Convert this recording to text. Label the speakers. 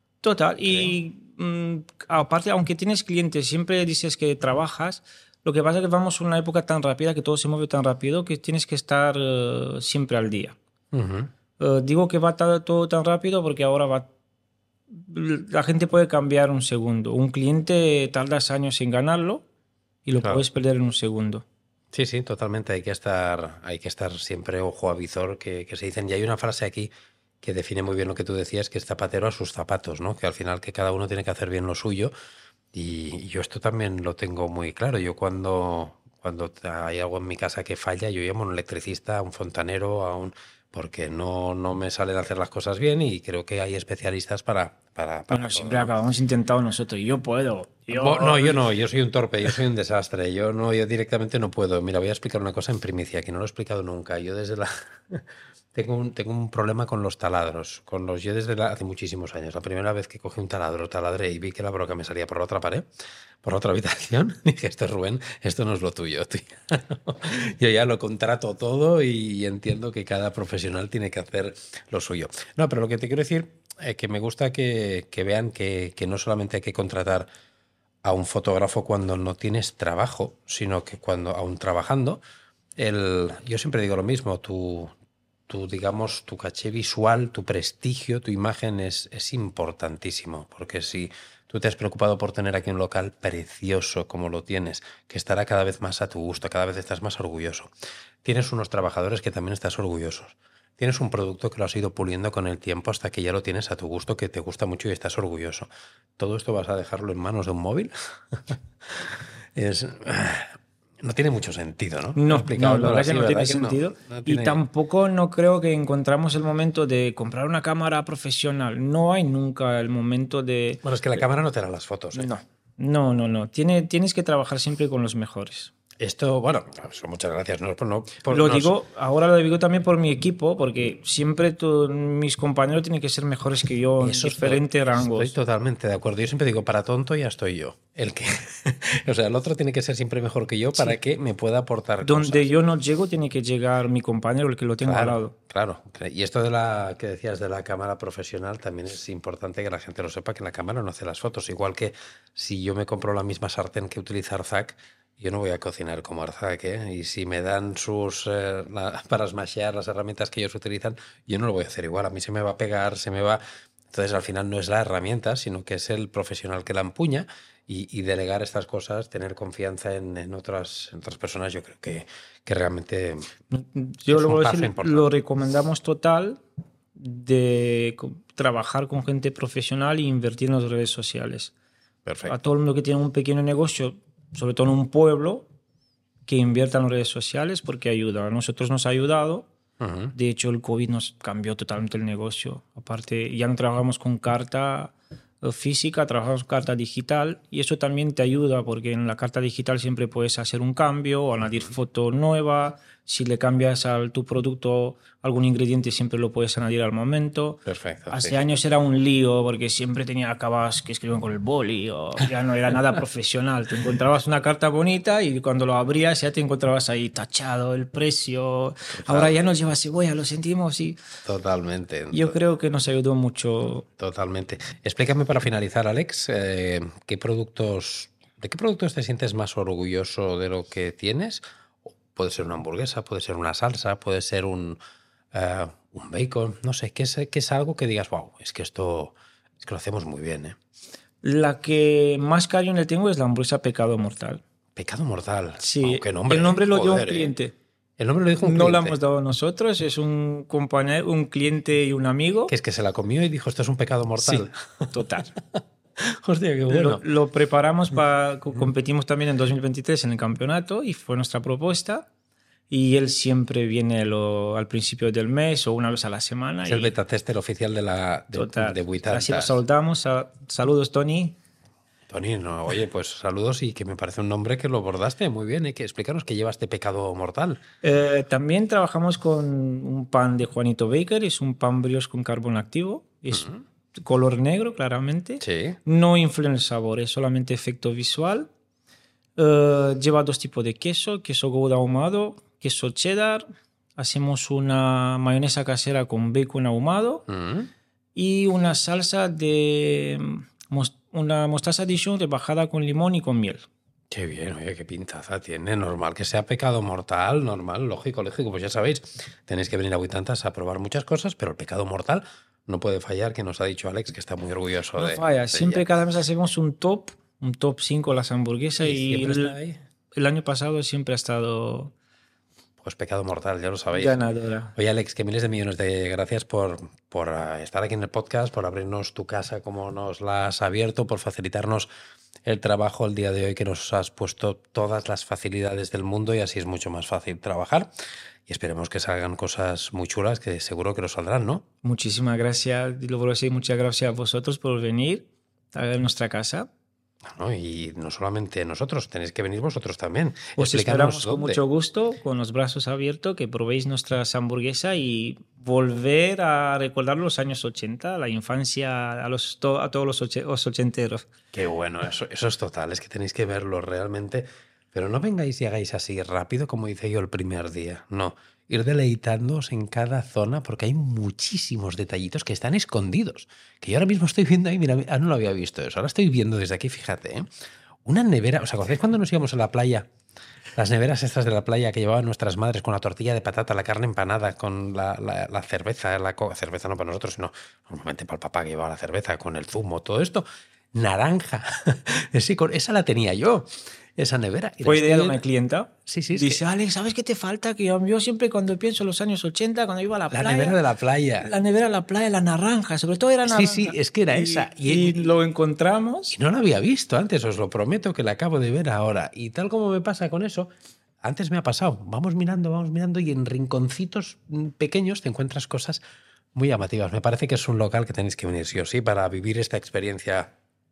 Speaker 1: Total. Y mm, aparte, aunque tienes clientes, siempre dices que trabajas. Lo que pasa es que vamos a una época tan rápida, que todo se mueve tan rápido, que tienes que estar eh, siempre al día. Eh, digo que va todo tan rápido porque ahora va. La gente puede cambiar un segundo. Un cliente tardas años en ganarlo y lo
Speaker 2: Claro.
Speaker 1: puedes perder en un segundo.
Speaker 2: Sí, sí, totalmente. Hay que estar, hay que estar siempre ojo a visor, que, que se dicen. Y hay una frase aquí que define muy bien lo que tú decías, que es zapatero a sus zapatos, ¿no? Que al final que cada uno tiene que hacer bien lo suyo. Y yo esto también lo tengo muy claro. Yo cuando, cuando hay algo en mi casa que falla, yo llamo a un electricista, a un fontanero, a un porque no, no me salen a hacer las cosas bien y creo que hay especialistas para... para, para
Speaker 1: bueno, siempre
Speaker 2: ¿no?
Speaker 1: acabamos intentado nosotros. Yo puedo. Yo...
Speaker 2: No, yo no, yo soy un torpe, yo soy un desastre, yo no, yo directamente no puedo. Mira, voy a explicar una cosa en primicia, que no lo he explicado nunca. Yo desde la... Tengo un, tengo un problema con los taladros, con los yo desde la- hace muchísimos años. La primera vez que cogí un taladro, taladré y vi que la broca me salía por la otra pared, por la otra habitación, dije, esto es Rubén, esto no es lo tuyo. tío". yo ya lo contrato todo y entiendo que cada profesional tiene que hacer lo suyo. No, pero lo que te quiero decir es que me gusta que, que vean que, que no solamente hay que contratar a un fotógrafo cuando no tienes trabajo, sino que cuando aún trabajando, el, yo siempre digo lo mismo, tu, tu, digamos, tu caché visual, tu prestigio, tu imagen es, es importantísimo, porque si tú te has preocupado por tener aquí un local precioso como lo tienes, que estará cada vez más a tu gusto, cada vez estás más orgulloso, tienes unos trabajadores que también estás orgullosos, tienes un producto que lo has ido puliendo con el tiempo hasta que ya lo tienes a tu gusto, que te gusta mucho y estás orgulloso. ¿Todo esto vas a dejarlo en manos de un móvil? es... No tiene mucho sentido, ¿no?
Speaker 1: No, no, la verdad que no tiene sentido. Y tampoco no creo que encontramos el momento de comprar una cámara profesional. No hay nunca el momento de...
Speaker 2: Bueno, es que la cámara no te da las fotos. ¿eh?
Speaker 1: No, no, no, no. Tiene, tienes que trabajar siempre con los mejores.
Speaker 2: Esto, bueno, eso, muchas gracias. No, no, por-
Speaker 1: lo
Speaker 2: no-
Speaker 1: digo, ahora lo digo también por mi equipo, porque siempre tu- mis compañeros tienen que ser mejores que yo en diferentes rangos.
Speaker 2: Estoy totalmente de acuerdo. Yo siempre digo, para tonto ya estoy yo. El que, o sea, el otro tiene que ser siempre mejor que yo para que me pueda aportar
Speaker 1: Donde
Speaker 2: cosas.
Speaker 1: yo no llego, tiene que llegar mi compañero, el que lo tengo al lado.
Speaker 2: Claro, claro. Y esto de la que decías de la cámara profesional también es importante que la gente lo sepa que la cámara no hace las fotos. Igual que si yo me compro la misma sartén que utiliza Arzac, yo no voy a cocinar como Arzac, ¿eh? Y si me dan sus eh, la- para smashear las herramientas que ellos utilizan, yo no lo voy a hacer igual. A mí se me va a pegar, se me va. Entonces al final no es la herramienta, sino que es el profesional que la empuña y, y delegar estas cosas, tener confianza en, en otras, en otras personas, yo creo que, que realmente
Speaker 1: Yo
Speaker 2: Es
Speaker 1: lo voy a decir, lo recomendamos total de trabajar con gente profesional e invertir en las redes sociales.
Speaker 2: perfecto.
Speaker 1: A todo el mundo que tiene un pequeño negocio, sobre todo en un pueblo, que invierta en redes sociales porque ayuda. A nosotros nos ha ayudado. De hecho, el COVID nos cambió totalmente el negocio. Aparte, ya no trabajamos con carta eh, física, trabajamos con carta digital y eso también te ayuda porque en la carta digital siempre puedes hacer un cambio añadir foto nueva. Si le cambias a tu producto algún ingrediente, siempre lo puedes añadir al momento.
Speaker 2: Perfecto.
Speaker 1: Hace
Speaker 2: sí.
Speaker 1: años era un lío porque siempre tenía acabas que escribían con el boli o ya no era nada profesional. Te encontrabas una carta bonita y cuando lo abrías ya te encontrabas ahí tachado el precio. Ahora ya no lleva cebolla, lo sentimos y
Speaker 2: Totalmente.
Speaker 1: yo creo que nos ayudó mucho.
Speaker 2: Totalmente. Explícame para finalizar, Alex, eh, ¿qué productos, ¿de qué productos te sientes más orgulloso de lo que tienes? Puede ser una hamburguesa, puede ser una salsa, puede ser un, eh, un bacon, no sé, ¿qué es, qué es algo que digas, wow, es que esto es que lo hacemos muy bien, ¿eh?
Speaker 1: La que más cariño le tengo es la hamburguesa Pecado Mortal.
Speaker 2: Pecado mortal.
Speaker 1: Sí,
Speaker 2: qué nombre,
Speaker 1: el nombre lo dio un
Speaker 2: ¿eh?
Speaker 1: cliente.
Speaker 2: El nombre lo dijo un
Speaker 1: No
Speaker 2: cliente.
Speaker 1: la hemos dado nosotros, es un compañero, un cliente y un amigo.
Speaker 2: Que es que se la comió y dijo, esto es un pecado mortal.
Speaker 1: Sí, total.
Speaker 2: Hostia, qué bueno.
Speaker 1: Lo, lo preparamos para. Competimos también en 2023 en el campeonato y fue nuestra propuesta. Y él siempre viene lo- al principio del mes o una vez a la semana.
Speaker 2: es
Speaker 1: y-
Speaker 2: el beta tester oficial de la de,
Speaker 1: total.
Speaker 2: de.
Speaker 1: Así lo saludamos. Sa- Saludos, Tony.
Speaker 2: Tony, no, oye, pues saludos y que me parece un nombre que lo bordaste muy bien. ¿eh? Que explícanos que lleva este pecado mortal.
Speaker 1: Eh, también trabajamos con un pan de Juanito Baker. Es un pan brioche con carbón activo. Es color negro, claramente.
Speaker 2: Sí.
Speaker 1: No influye en el sabor, es solamente efecto visual. Eh, lleva dos tipos de queso, queso gouda ahumado, queso cheddar. Hacemos una mayonesa casera con bacon ahumado
Speaker 2: Mm.
Speaker 1: y una salsa de mos- una mostaza Dijon rebajada con limón y con miel.
Speaker 2: Qué bien, oye, qué pintaza tiene. Normal que sea pecado mortal, normal, lógico, lógico. Pues ya sabéis, tenéis que venir a Buitantas a probar muchas cosas, pero el pecado mortal no puede fallar, que nos ha dicho Alex que está muy orgulloso
Speaker 1: No
Speaker 2: de.
Speaker 1: falla,
Speaker 2: de
Speaker 1: siempre
Speaker 2: ella.
Speaker 1: cada mes hacemos un top, un top 5 las hamburguesas
Speaker 2: Y
Speaker 1: y,
Speaker 2: siempre
Speaker 1: el-
Speaker 2: está ahí.
Speaker 1: el año pasado siempre ha estado
Speaker 2: Pues pecado mortal, ya lo sabéis.
Speaker 1: ganadora.
Speaker 2: Oye, Alex, que miles de millones de gracias por, por eh, estar aquí en el podcast, por abrirnos tu casa como nos la has abierto, por facilitarnos el trabajo el día de hoy, que nos has puesto todas las facilidades del mundo y así es mucho más fácil trabajar. Y esperemos que salgan cosas muy chulas, que seguro que nos saldrán, ¿no?
Speaker 1: Muchísimas gracias, y lo vuelvo muchas gracias a vosotros por venir a nuestra casa.
Speaker 2: ¿No? Y no solamente nosotros, tenéis que venir vosotros también.
Speaker 1: Os esperamos con
Speaker 2: dónde.
Speaker 1: mucho gusto, con los brazos abiertos, que probéis nuestras hamburguesas y volver a recordar los años 80, la infancia, a, los, to- a todos los, oche- los ochenteros.
Speaker 2: Qué bueno, eso, eso es total, es que tenéis que verlo realmente. Pero no vengáis y hagáis así rápido como hice yo el primer día. No, ir deleitándoos en cada zona porque hay muchísimos detallitos que están escondidos. Que yo ahora mismo estoy viendo ahí, mira, ah, no lo había visto eso. Ahora estoy viendo desde aquí, fíjate, ¿eh? una nevera. ¿Os acordáis cuando nos íbamos a la playa? Las neveras estas de la playa que llevaban nuestras madres con la tortilla de patata, la carne empanada, con la, la- cerveza, la cerveza no para nosotros, sino normalmente para el papá que llevaba la cerveza, con el zumo, todo esto. Naranja. Sí, esa la tenía yo, esa nevera. La
Speaker 1: Fue idea de una clienta.
Speaker 2: Sí, sí,
Speaker 1: Dice,
Speaker 2: que-
Speaker 1: Alex, ¿sabes qué te falta? Que yo, siempre cuando pienso en los años 80, cuando iba a la,
Speaker 2: La
Speaker 1: playa...
Speaker 2: nevera de la playa.
Speaker 1: La nevera de la playa, la naranja, sobre todo era
Speaker 2: Sí,
Speaker 1: naranja.
Speaker 2: sí, es que era
Speaker 1: Y-
Speaker 2: esa. Y-
Speaker 1: Y, lo encontramos.
Speaker 2: Y no la había visto antes, os lo prometo que la acabo de ver ahora. Y tal como me pasa con eso, antes me ha pasado. Vamos mirando, vamos mirando y en rinconcitos pequeños te encuentras cosas muy llamativas. Me parece que es un local que tenéis que venir sí o sí para vivir esta experiencia